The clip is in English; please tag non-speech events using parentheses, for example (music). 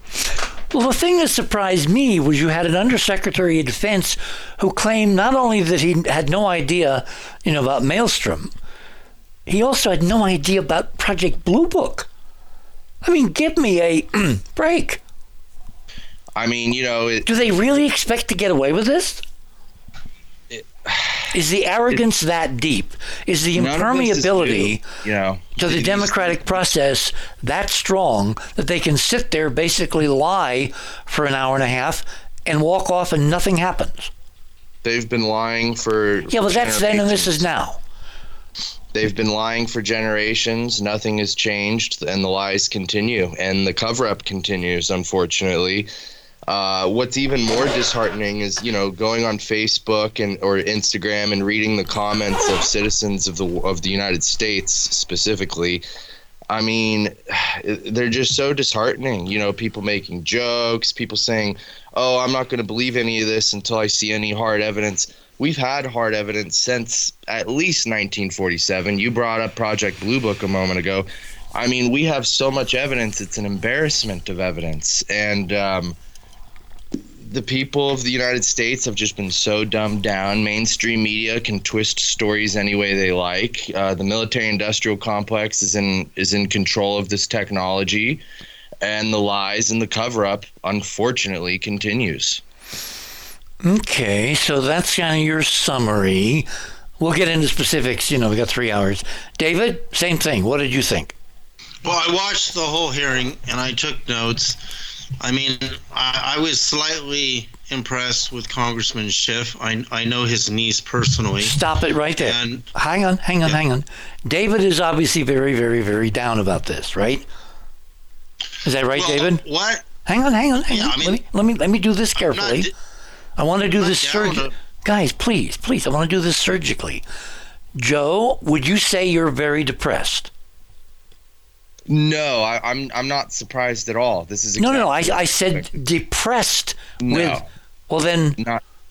Well, the thing that surprised me was you had an undersecretary of defense who claimed not only that he had no idea, you know, about Malmstrom, he also had no idea about Project Blue Book. I mean, give me a (clears throat) break. I mean, you know, it, do they really expect to get away with this? Is the arrogance it, that deep? Is the impermeability you know, to the democratic process that strong that they can sit there, basically lie for an hour and a half, and walk off and nothing happens? They've been lying for yeah, but that's then and this is now. They've been lying for generations. Nothing has changed, and the lies continue, and the cover up continues, unfortunately. Uh, what's even more disheartening is you know going on Facebook and or Instagram and reading the comments of citizens of the of the United States specifically. I mean, (sighs) they're just so disheartening. You know, people making jokes, people saying, "Oh, I'm not going to believe any of this until I see any hard evidence." We've had hard evidence since at least 1947. You brought up Project Blue Book a moment ago. I mean, we have so much evidence; it's an embarrassment of evidence, and um, the people of the United States have just been so dumbed down. Mainstream media can twist stories any way they like. Uh, the military-industrial complex is in is in control of this technology, and the lies and the cover-up, unfortunately, continues. Okay, so that's kind of your summary. We'll get into specifics. You know, we got three hours. David, same thing. What did you think? Well, I watched the whole hearing and I took notes I mean, I, I, was slightly impressed with Congressman Schiff. I, I know his niece personally. Stop it right there. And, hang on, hang on, yeah. hang on. David is obviously very, very, very down about this, right? Is that right, well, David? What? Hang on, hang on, hang yeah, on. I mean, let, me, let me let me do this carefully. I want to do this surgically. Guys, please, please, I want to do this surgically. Joe, would you say you're very depressed? No, I, am I'm, I'm not surprised at all. This is exactly no, no. I, I said depressed no, with. Well, then. Not.